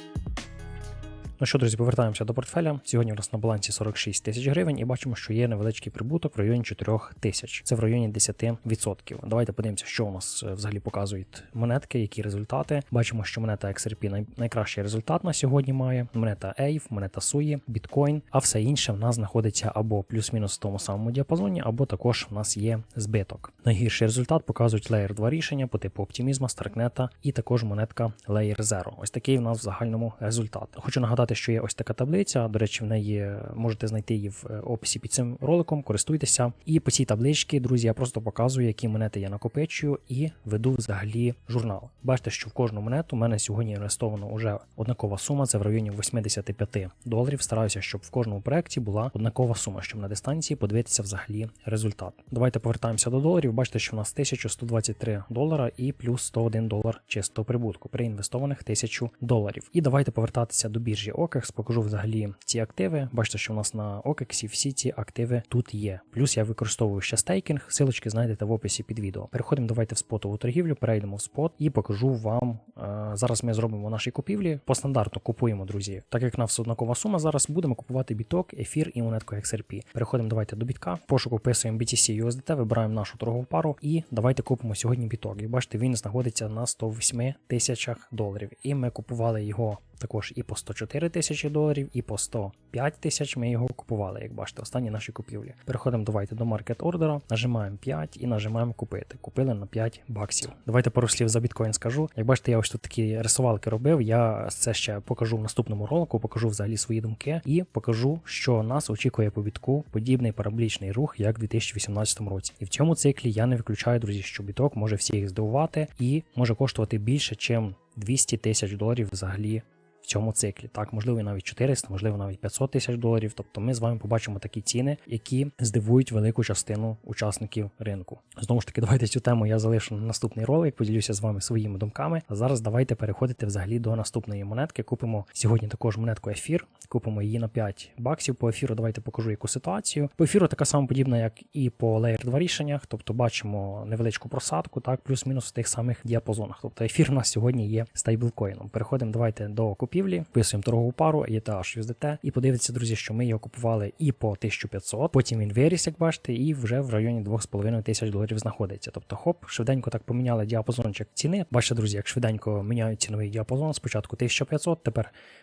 Ну що, друзі, повертаємося до портфеля. Сьогодні у нас на балансі 46 тисяч гривень і бачимо, що є невеличкий прибуток в районі 4 тисяч. Це в районі 10%. Давайте подивимося, що у нас е, взагалі показують монетки, які результати. Бачимо, що монета XRP найкращий результат на сьогодні має. Монета AVE, монета SUI, біткоін, а все інше в нас знаходиться або плюс-мінус в тому самому діапазоні, або також в нас є збиток. Найгірший результат показують Layer 2 рішення по типу оптимізма, Старкнета і також монетка Layer 0. Ось такий в нас в загальному результат. Хочу нагадати, що є ось така таблиця. До речі, в неї можете знайти її в е, описі під цим роликом. Користуйтеся. І по цій табличці, друзі, я просто показую, які монети я накопичую, і веду взагалі журнал. Бачите, що в кожну монету у мене сьогодні інвестовано вже однакова сума. Це в районі 85 доларів. Стараюся, щоб в кожному проєкті була однакова сума, щоб на дистанції подивитися взагалі результат. Давайте повертаємося до доларів. Бачите, що в нас 1123 долара і плюс 101 долар чистого прибутку при інвестованих 1000 доларів. І давайте повертатися до біржі OKEX, покажу взагалі ці активи. Бачите, що у нас на OKEX всі ці активи тут є. Плюс я використовую ще стейкінг. Силочки знайдете в описі під відео. Переходимо давайте в спотову торгівлю, перейдемо в спот і покажу вам. е, Зараз ми зробимо наші купівлі. По стандарту купуємо, друзі. Так як в нас однакова сума, зараз будемо купувати біток, ефір і монетку XRP. Переходимо давайте до бітка. Пошуку вписуємо BTC USDT, вибираємо нашу торгову пару і давайте купимо сьогодні біток. І бачите, він знаходиться на 108 тисячах доларів. І ми купували його також і по 104 тисячі доларів, і по 105 тисяч ми його купували, як бачите, останні наші купівлі. Переходимо давайте до маркет ордера, нажимаємо 5 і нажимаємо купити. Купили на 5 баксів. Давайте пару слів за біткоін скажу. Як бачите, я ось тут такі рисувалки робив. Я це ще покажу в наступному ролику, покажу взагалі свої думки і покажу, що нас очікує по бітку подібний параболічний рух, як в 2018 році. І в цьому циклі я не виключаю, друзі, що біток може всіх здивувати і може коштувати більше, ніж 200 тисяч доларів взагалі в цьому циклі. Так, можливо, навіть 400, можливо, навіть 500 тисяч доларів. Тобто ми з вами побачимо такі ціни, які здивують велику частину учасників ринку. Знову ж таки, давайте цю тему я залишу на наступний ролик, поділюся з вами своїми думками. А зараз давайте переходити взагалі до наступної монетки. Купимо сьогодні також монетку ефір. Купимо її на 5 баксів. По ефіру давайте покажу яку ситуацію. По ефіру така сама подібна, як і по Layer 2 рішеннях. Тобто бачимо невеличку просадку, так, плюс-мінус в тих самих діапазонах. Тобто ефір у нас сьогодні є стейблкоїном. Переходимо давайте до купівлі, вписуємо торгову пару ETH USDT і подивіться, друзі, що ми його купували і по 1500, потім він виріс, як бачите, і вже в районі 2,5 тисяч доларів знаходиться. Тобто, хоп, швиденько так поміняли діапазончик ціни. Бачите, друзі, як швиденько міняють ціновий діапазон. Спочатку 1500, тепер